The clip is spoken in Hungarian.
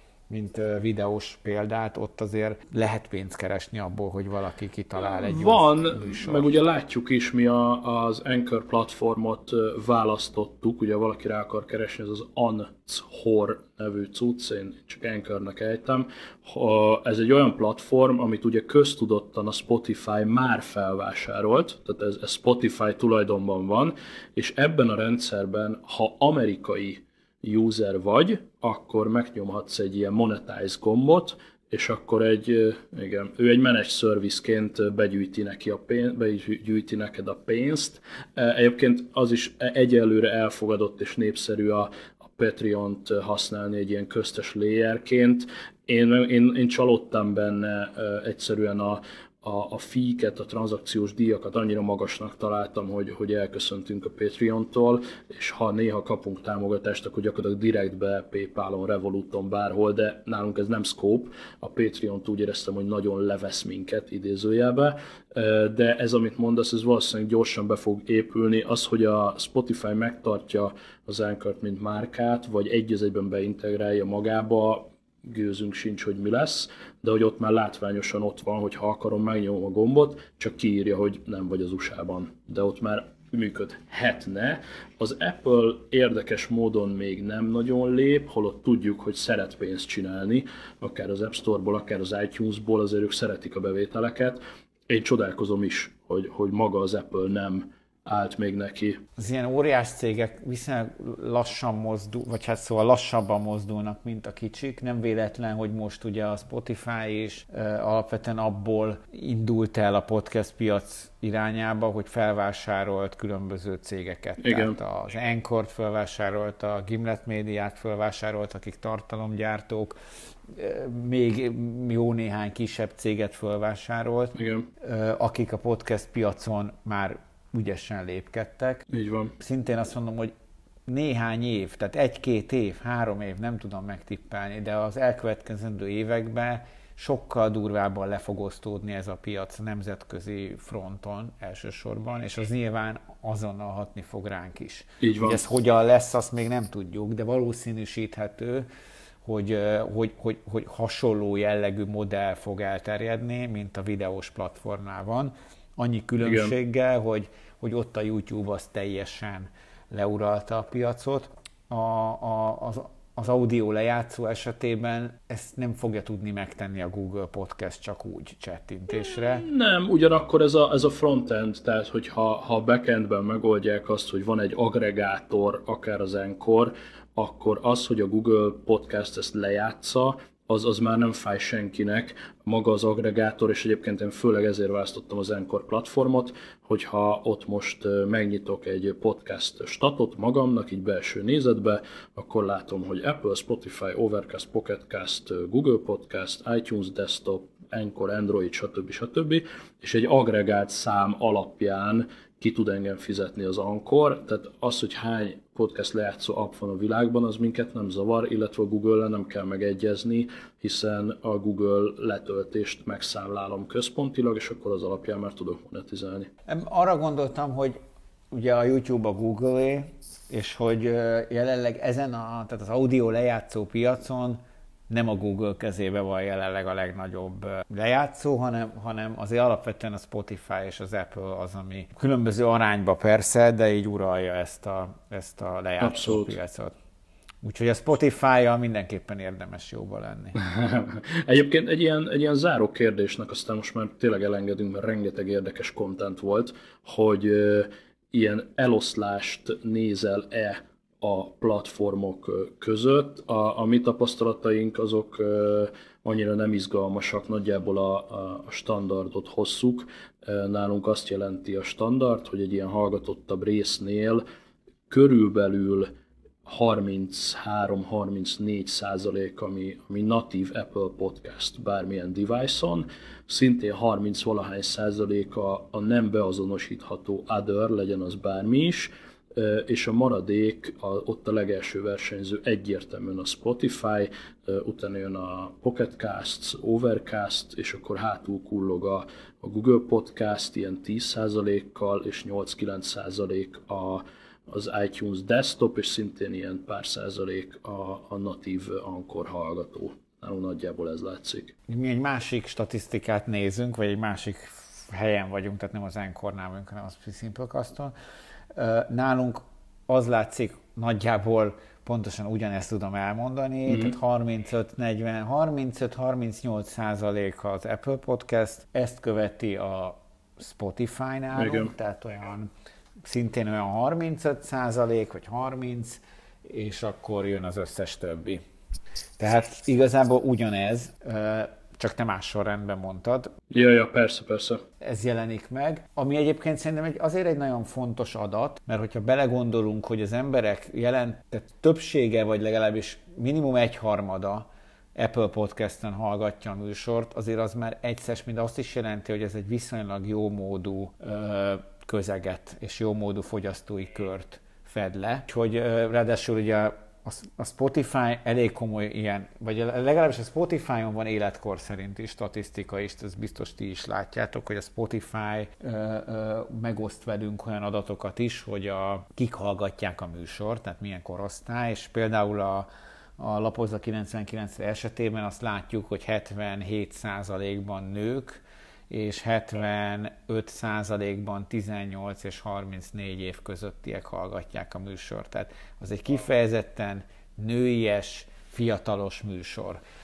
mint videós példát, ott azért lehet pénzt keresni abból, hogy valaki kitalál egy Van, jó meg ugye látjuk is, mi a, az Anchor platformot választottuk, ugye valaki rá akar keresni, ez az Anchor nevű cucc, én csak Anchornak ejtem. Ez egy olyan platform, amit ugye köztudottan a Spotify már felvásárolt, tehát ez, ez Spotify tulajdonban van, és ebben a rendszerben, ha amerikai user vagy, akkor megnyomhatsz egy ilyen monetize gombot, és akkor egy, igen, ő egy managed serviceként begyűjti, neki a pénzt, begyűjti neked a pénzt. Egyébként az is egyelőre elfogadott és népszerű a, a Patreon-t használni egy ilyen köztes layerként. Én, én, én csalódtam benne egyszerűen a, a, a fíket, a tranzakciós díjakat annyira magasnak találtam, hogy, hogy elköszöntünk a Patreon-tól, és ha néha kapunk támogatást, akkor gyakorlatilag direktbe PayPal-on, Revoluton, bárhol, de nálunk ez nem scope. A Patreon-t úgy éreztem, hogy nagyon levesz minket idézőjelbe, de ez, amit mondasz, ez valószínűleg gyorsan be fog épülni. Az, hogy a Spotify megtartja az anchor mint márkát, vagy egy egyben beintegrálja magába, gőzünk sincs, hogy mi lesz, de hogy ott már látványosan ott van, hogy ha akarom, megnyomom a gombot, csak kiírja, hogy nem vagy az USA-ban. De ott már működhetne. Az Apple érdekes módon még nem nagyon lép, holott tudjuk, hogy szeret pénzt csinálni, akár az App Store-ból, akár az iTunes-ból, azért ők szeretik a bevételeket. Én csodálkozom is, hogy, hogy maga az Apple nem állt még neki. Az ilyen óriás cégek viszonylag lassan mozdul, vagy hát szóval lassabban mozdulnak, mint a kicsik. Nem véletlen, hogy most ugye a Spotify is uh, alapvetően abból indult el a podcast piac irányába, hogy felvásárolt különböző cégeket. Igen. Tehát az Anchor-t felvásárolt, a Gimlet médiát felvásárolt, akik tartalomgyártók, még jó néhány kisebb céget felvásárolt, Igen. akik a podcast piacon már ügyesen lépkedtek. Így van. Szintén azt mondom, hogy néhány év, tehát egy-két év, három év, nem tudom megtippelni, de az elkövetkezendő években sokkal durvábban le fog osztódni ez a piac nemzetközi fronton elsősorban, és az nyilván azonnal hatni fog ránk is. Így van. Hogy ez hogyan lesz, azt még nem tudjuk, de valószínűsíthető, hogy, hogy, hogy, hogy hasonló jellegű modell fog elterjedni, mint a videós platformnál van annyi különbséggel, Igen. hogy, hogy ott a YouTube az teljesen leuralta a piacot. A, a, az, az audio lejátszó esetében ezt nem fogja tudni megtenni a Google Podcast csak úgy csettintésre. Nem, ugyanakkor ez a, ez a frontend, tehát hogyha ha a backendben megoldják azt, hogy van egy agregátor, akár az Encore, akkor az, hogy a Google Podcast ezt lejátsza, az, az már nem fáj senkinek, maga az agregátor, és egyébként én főleg ezért választottam az Encore platformot, hogyha ott most megnyitok egy podcast statot magamnak, így belső nézetbe, akkor látom, hogy Apple, Spotify, Overcast, Pocketcast, Google Podcast, iTunes Desktop, Encore, Android, stb. stb. És egy agregált szám alapján ki tud engem fizetni az Ankor, tehát az, hogy hány podcast lejátszó app van a világban, az minket nem zavar, illetve a Google-le nem kell megegyezni, hiszen a Google letöltést megszámlálom központilag, és akkor az alapján már tudok monetizálni. Arra gondoltam, hogy ugye a YouTube a Google-é, és hogy jelenleg ezen a, tehát az audio lejátszó piacon nem a Google kezébe van jelenleg a legnagyobb lejátszó, hanem, hanem azért alapvetően a Spotify és az Apple az, ami különböző arányba persze, de így uralja ezt a, ezt a lejátszó Abszolút. piacot. Úgyhogy a Spotify-jal mindenképpen érdemes jóba lenni. Egyébként egy ilyen, egy ilyen záró kérdésnek, aztán most már tényleg elengedünk, mert rengeteg érdekes kontent volt, hogy ilyen eloszlást nézel-e a platformok között. A, a mi tapasztalataink azok annyira nem izgalmasak, nagyjából a, a, standardot hosszuk. Nálunk azt jelenti a standard, hogy egy ilyen hallgatottabb résznél körülbelül 33-34 százalék, ami, ami natív Apple Podcast bármilyen device-on, szintén 30 valahány százalék a, a nem beazonosítható other, legyen az bármi is, és a maradék, a, ott a legelső versenyző egyértelműen a Spotify, utána jön a Pocket Casts, Overcast, és akkor hátul kullog a, a Google Podcast ilyen 10%-kal, és 8-9% a, az iTunes Desktop, és szintén ilyen pár százalék a, a natív Anchor hallgató. Nálunk nagyjából ez látszik. Mi egy másik statisztikát nézünk, vagy egy másik helyen vagyunk, tehát nem az Anchornál vagyunk, hanem az Simplecaston. Nálunk az látszik nagyjából pontosan ugyanezt tudom elmondani, mm-hmm. tehát 35-40, 35-38 százalék az Apple Podcast, ezt követi a Spotify nálunk, Igen. tehát olyan szintén olyan 35 százalék, vagy 30, és akkor jön az összes többi. Tehát igazából ugyanez. Csak te más sorrendben mondtad. Ja, ja, persze, persze. Ez jelenik meg, ami egyébként szerintem egy, azért egy nagyon fontos adat, mert hogyha belegondolunk, hogy az emberek jelent, tehát többsége, vagy legalábbis minimum egyharmada Apple Podcast-en hallgatja a műsort, azért az már egyszer, mint azt is jelenti, hogy ez egy viszonylag jó módú ö, közeget és jó módú fogyasztói kört fed le. Úgyhogy ráadásul ugye a Spotify elég komoly ilyen, vagy legalábbis a Spotify-on van életkor szerinti statisztika is, ez biztos ti is látjátok, hogy a Spotify ö, ö, megoszt velünk olyan adatokat is, hogy a, kik hallgatják a műsort, tehát milyen korosztály, és például a, a Lapozza 99 esetében azt látjuk, hogy 77%-ban nők, és 75%-ban 18 és 34 év közöttiek hallgatják a műsort. Tehát az egy kifejezetten nőies, fiatalos műsor,